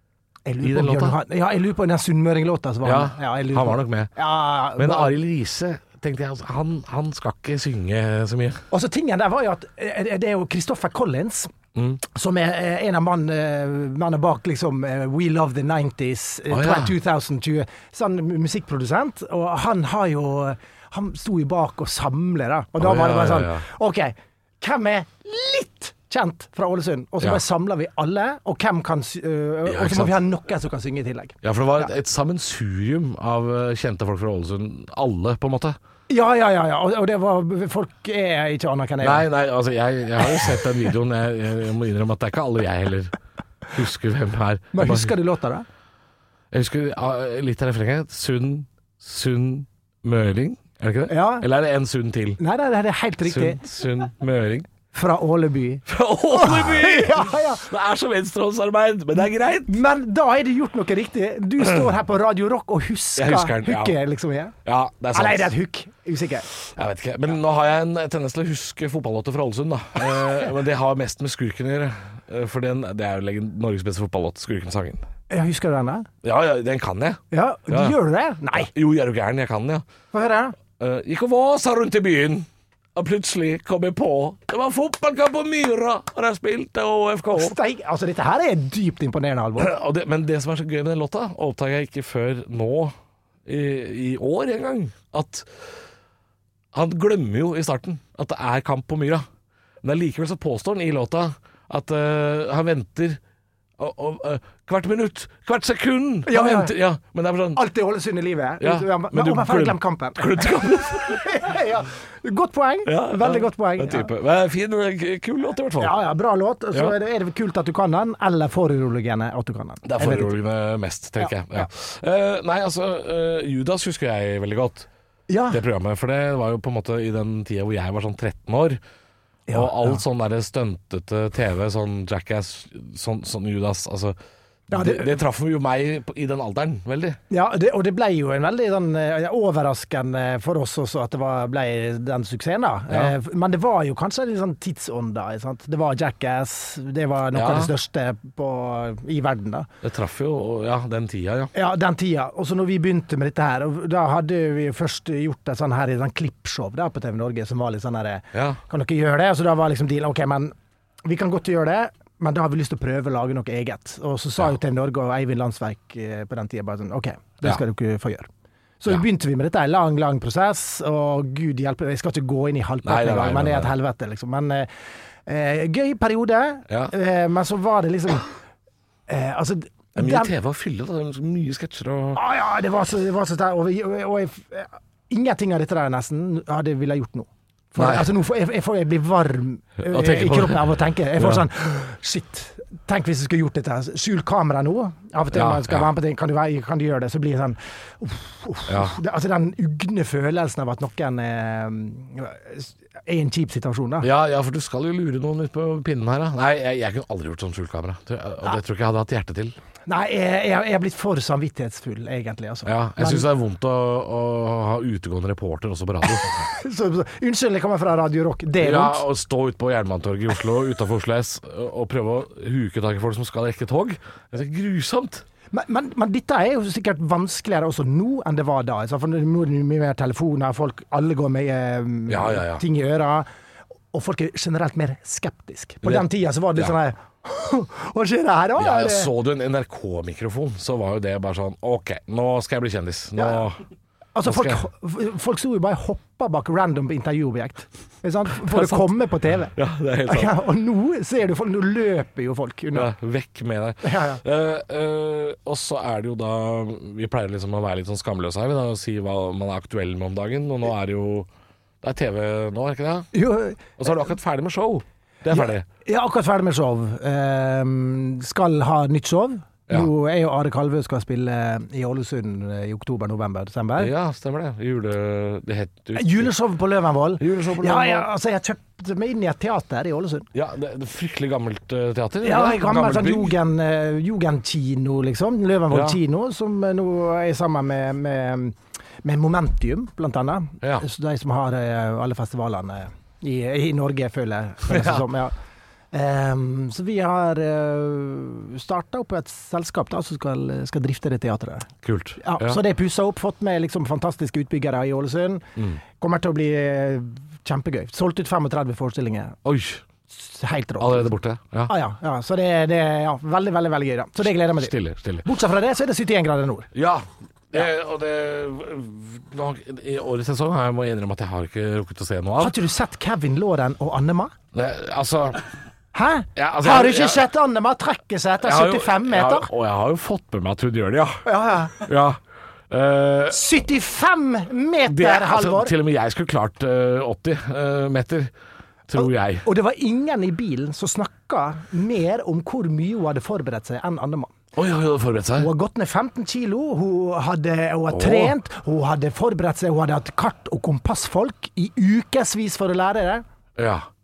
Jeg I lurer den på, Bjørn låta? Johan- ja, jeg lurer på den sunnmøringlåta som var Ja, med. jeg lurer han på- var nok med. Ja, Men bare- Arild Riise tenkte jeg, altså, han, han skal ikke synge så mye. Og så Altså, tingen der var jo at eh, det er jo Christopher Collins. Mm. Som er eh, en av mann, eh, mennene bak liksom eh, We Love the 90s, eh, Å, ja. 2020. Så han er sånn musikkprodusent, og han har jo Han sto jo bak og samler, da. Og da Å, var det ja, bare sånn ja, OK, hvem er litt kjent fra Ålesund? Og så Ja. bare samler vi alle, og hvem kan sy- eh, Ja, ikke Og så må vi ha sant? noen som kan synge i tillegg. Ja, for det var et, et sammensurium av eh, kjente folk fra Ålesund. Alle, på en måte. Ja, ja, ja. ja. Og, og det var Folk er ikke aner hvem jeg er. Nei, nei, altså jeg, jeg har jo sett den videoen. Jeg, jeg, jeg må innrømme at det er ikke alle jeg heller husker hvem er. Men husker du låta, da? Jeg husker ah, litt av refrenget. Sund, Sund Møring, er det ikke det? Ja. Eller er det en Sund til? Nei, nei, nei, det er helt riktig. Sund, Sund Møring. Fra Åleby. Fra Åleby! Ja, ja. Det er så venstrehåndsarbeid, men det er greit. Men da er det gjort noe riktig. Du står her på Radio Rock og husker, Jeg husker den, ja. hooket, liksom. Ja. Ja, det er sant. Eller er det et hook? Usikker. Jeg vet ikke. Men nå har jeg en tendens til å huske fotballåter fra Ålesund, da. Eh, men det har mest med Skurken å gjøre. Eh, For den, det er jo legend- Norges beste fotballåt, Skurken-sangen. Ja, husker du den der? Ja, ja, den kan jeg. Ja, Ja. Gjør du det? Nei, Jo, jeg er jo gæren, jeg kan den, ja. få høre. her, da. Eh, gikk og vasa rundt i byen, og plutselig kom jeg på Det var fotballkamp på Myra, og der spilte HFK. Steik, altså Dette her er dypt imponerende, Halvor. Og det, men det som er så gøy med den låta, oppdaga jeg ikke før nå i, i år engang, at han glemmer jo i starten at det er kamp på Myra. Men allikevel så påstår han i låta at eh, han venter og, og, eh, hvert minutt, hvert sekund! Han Ja, ja. venter, ja, men det er bare sånn Alt det holdes under livet. Ja, men, men, men du å, men faen, jeg glem- glem kampen. Klubbkampen. ja. Godt poeng. Veldig godt poeng. Den Ja. type. Men Fin, k- kul låt i hvert fall. Ja, ja, Bra låt. Så Ja. er, det, er det kult at du kan den, eller foruroligende at du kan den. Det er Jeg vet foruroligende mest, tenker jeg. Ja. Eh, nei, altså, eh, Judas husker jeg veldig godt, ikke. Ja. det programmet. For det var jo på en måte i den tida hvor jeg var sånn 13 år. og alt sånn derre stuntete TV, sånn Jackass, sånn, sånn Judas Altså, Ja, det, det- det traff jo meg på- i den alderen, veldig. Ja, det, og det ble jo en veldig sånn, eh, overraskende for oss også at det var, ble den suksessen. da. Eh, Men det var jo kanskje litt sånn tidsånd da. ikke Sant? Det var Jackass, det var noe Ja. av det største på, i verden da. Det traff jo ja, den tida, ja. Ja, den tida. Og så når vi begynte med dette her, og da hadde vi først gjort et sånn her i sånn klippshow da, på TV Norge som var litt sånn herre Ja. Kan dere gjøre det? Og så da var liksom dealen OK, men vi kan godt gjøre det. Men da har vi lyst til å prøve å lage noe eget. Og så sa jo TV Norge og Eivind Landsverk eh, på den tida bare sånn OK, Ja. det skal dere få gjøre. Så Ja. begynte vi med dette. En lang, lang prosess. Og gud hjelpe Jeg skal ikke gå inn i Nei, halvparten nei, engang, nei, men det nei, er et nei. helvete, liksom. Men eh, eh, gøy periode. Ja. Eh, men så var det liksom eh, Altså Det er mye den- TV å fylle, da. Det er mye sketsjer og Ah, ja, det var så, det var så sterkt. Og, vi- og, og jeg, eh, ingenting av dette der nesten hadde ville jeg gjort nå. For, Nei. altså, nå får, jeg, jeg, får, jeg blir varm eh, Av å tenke i på det. kroppen av å tenke. Jeg får Ja. sånn Shit. Tenk hvis jeg skulle gjort dette. her. Skjul kamera nå. Av og til Ja, når man skal ja. være med på ting. Kan du, være- kan du gjøre det? Så blir jeg sånn uff, Ja. uff. Det, Altså den ugne følelsen av at noen eh, er i en kjip situasjon, da. ja, ja, for du skal jo lure noen ut på pinnen her, da. Nei, jeg, jeg kunne aldri gjort sånn skjult kamera. Tror jeg- Og det tror jeg ikke jeg hadde hatt hjerte til. Nei, jeg, jeg, jeg er blitt for samvittighetsfull, egentlig. Altså. Ja, Men- jeg syns det er vondt å, å ha utegående reporter også på radio. så, så, unnskyld, jeg kommer fra Radio Rock. Det er Ja, Å vondt. stå ute på Jernbanetorget i Oslo, utafor Oslo S, og prøve å huke tak i folk som skal rekke tog. Det er så grusomt. Men, men, men dette er jo sikkert vanskeligere også nå enn det var da. altså, For nå er det mye mer telefoner, folk, alle går med eh, Ja, ja, ja. ting i øra. Og folk er generelt mer skeptisk. På Det- den tida så var det litt Ja. sånn her Hva skjer her, da? Ja, Er ja, det- så du en NRK-mikrofon, så var jo det bare sånn OK, nå skal jeg bli kjendis. Nå Ja, altså, folk, skal folk sto jo bare og hoppa bak random intervjuobjekt ikke sant? for å komme på TV. Ja, det er helt sant. Ja, og nå ser du folk, nå løper jo folk ja, unna. Vekk med deg. Ja, Eh, eh, og så er det jo da Vi pleier liksom å være litt sånn skamløse her, vi da, og si hva man er aktuell med om dagen. Og nå er det jo Det er TV nå, er det ikke det? Jo, Og så er du akkurat ferdig med show. Det er ferdig. Jeg er akkurat ferdig med show. Ehm, skal ha nytt show. Ja. Nå er jo Are Kalvø skal spille i Ålesund eh, i oktober, november, desember. Ja, stemmer det. Jule... Det heter Eh, jo Juleshow på Løvenvoll. Juleshow på Ja, Løvenvoll. ja, altså, jeg kjøpte meg inn i et teater i Ålesund. Ja, det det er fryktelig gammelt eh, teater. Ja, Det jeg er gammel sånn bygg. jugend, eh, jugendkino, liksom. Ja. Løvenvoll kino, som eh, nå er sammen med, med, med Momentium, blant annet. Ja. Så de som har eh, alle festivalene i, i Norge, føler jeg. føles det som, ja. Ehm, så vi har uh, starta opp et selskap da, som skal, skal drifte det teatret. Kult. Ja, Så det er pussa opp, fått med liksom, fantastiske utbyggere i Ålesund. Kommer til å bli eh, kjempegøy. Solgt ut 35 forestillinger. Oi, Helt rått. allerede borte. Ja. Ah, ja, ja, så det er ja, veldig, veldig veldig gøy. da Så det gleder jeg meg til. Stille, stille. Bortsett fra det, så er det 71 grader nord. Ja. Eh, og det nå, I årets sesong har jeg må jeg innrømme at jeg har ikke rukket å se noe Har av. ikke du sett Kevin Lauren og Annema? Det, altså, Hæ? Ja, altså, har du jeg- ikke jeg- sett Annema trekke seg etter jeg har jo- 75 jeg har- meter? Og jeg har jo fått med meg at hun gjør det, ja. Ja, ja. ja. Eh, 75 meter, det, altså, Halvor! til og med jeg skulle klart eh, 80 eh, meter, tror jeg. Og det var ingen i bilen som snakka mer om hvor mye hun hadde forberedt seg, enn Annema. Oi, hun hadde forberedt seg. Hun har gått ned 15 kilo, hun hadde, hun har Åh. trent, hun hadde forberedt seg, hun hadde hatt kart- og kompassfolk i ukevis for å lære det. Ja.